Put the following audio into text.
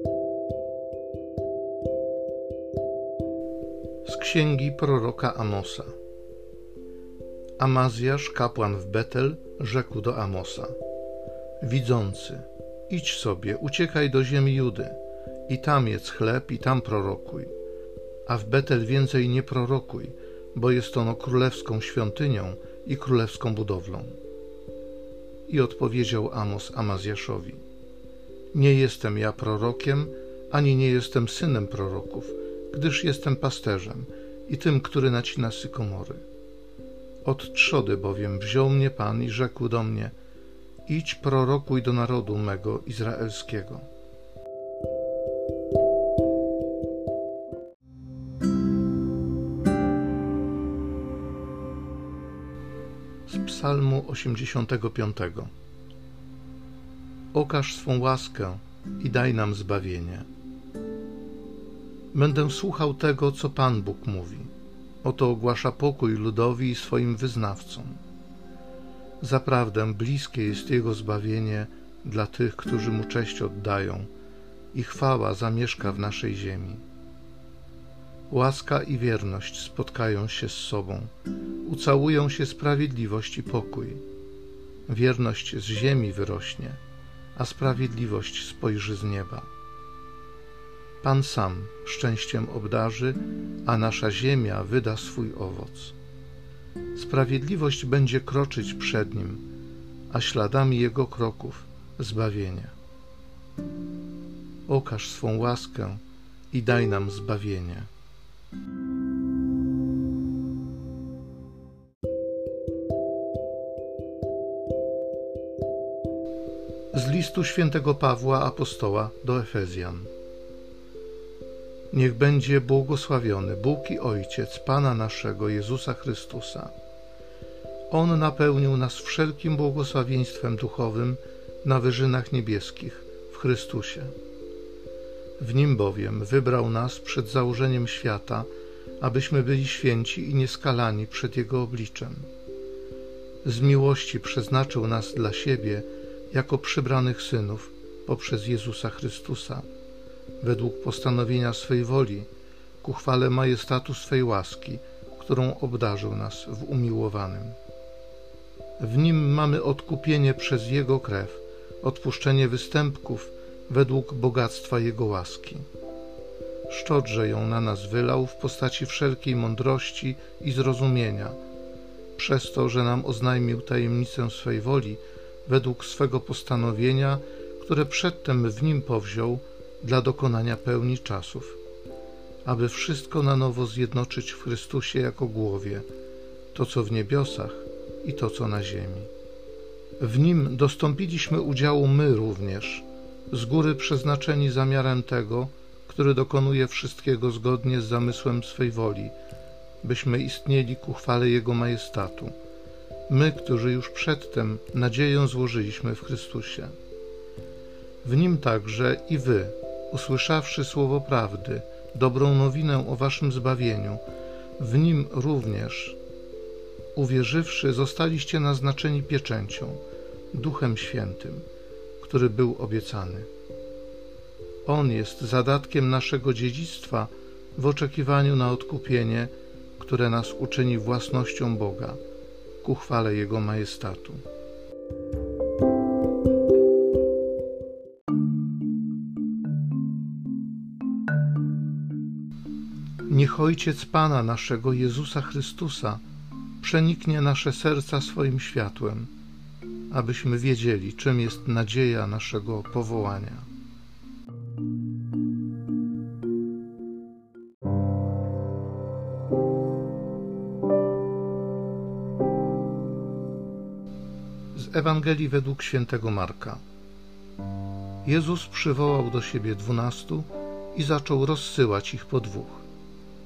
Z księgi proroka Amosa. Amazjasz, kapłan w Betel, rzekł do Amosa: Widzący, idź sobie, uciekaj do ziemi Judy, i tam jedz chleb, i tam prorokuj. A w Betel więcej nie prorokuj, bo jest ono królewską świątynią i królewską budowlą. I odpowiedział Amos Amazjaszowi: Nie jestem ja prorokiem, ani nie jestem synem proroków, gdyż jestem pasterzem i tym, który nacina sykomory. Od trzody bowiem wziął mnie Pan i rzekł do mnie: Idź prorokuj do narodu mego izraelskiego. Z Psalmu 85. Okaż swą łaskę i daj nam zbawienie. Będę słuchał tego, co Pan Bóg mówi. Oto ogłasza pokój ludowi i swoim wyznawcom. Zaprawdę bliskie jest Jego zbawienie dla tych, którzy Mu cześć oddają i chwała zamieszka w naszej ziemi. Łaska i wierność spotkają się z sobą, ucałują się sprawiedliwość i pokój. Wierność z ziemi wyrośnie, a sprawiedliwość spojrzy z nieba. Pan sam szczęściem obdarzy, a nasza ziemia wyda swój owoc. Sprawiedliwość będzie kroczyć przed nim, a śladami jego kroków zbawienie. Okaż swą łaskę i daj nam zbawienie. Z listu świętego Pawła apostoła do Efezjan. Niech będzie błogosławiony Bóg i Ojciec Pana naszego Jezusa Chrystusa. On napełnił nas wszelkim błogosławieństwem duchowym na wyżynach niebieskich w Chrystusie. W nim bowiem wybrał nas przed założeniem świata, abyśmy byli święci i nieskalani przed Jego obliczem. Z miłości przeznaczył nas dla siebie jako przybranych synów poprzez Jezusa Chrystusa, według postanowienia swej woli, ku chwale majestatu swej łaski, którą obdarzył nas w umiłowanym. W nim mamy odkupienie przez Jego krew, odpuszczenie występków według bogactwa Jego łaski. Szczodrze ją na nas wylał w postaci wszelkiej mądrości i zrozumienia, przez to, że nam oznajmił tajemnicę swej woli, według swego postanowienia, które przedtem w nim powziął dla dokonania pełni czasów, aby wszystko na nowo zjednoczyć w Chrystusie jako głowie, to co w niebiosach i to co na ziemi. W nim dostąpiliśmy udziału my również, z góry przeznaczeni zamiarem tego, który dokonuje wszystkiego zgodnie z zamysłem swej woli, byśmy istnieli ku chwale Jego majestatu my, którzy już przedtem nadzieję złożyliśmy w Chrystusie. W nim także i wy, usłyszawszy słowo prawdy, dobrą nowinę o waszym zbawieniu, w nim również, uwierzywszy, zostaliście naznaczeni pieczęcią, Duchem Świętym, który był obiecany. On jest zadatkiem naszego dziedzictwa w oczekiwaniu na odkupienie, które nas uczyni własnością Boga ku chwale Jego majestatu. Niech Ojciec Pana naszego Jezusa Chrystusa przeniknie nasze serca swoim światłem, abyśmy wiedzieli, czym jest nadzieja naszego powołania Ewangelii według świętego Marka. Jezus przywołał do siebie dwunastu i zaczął rozsyłać ich po dwóch.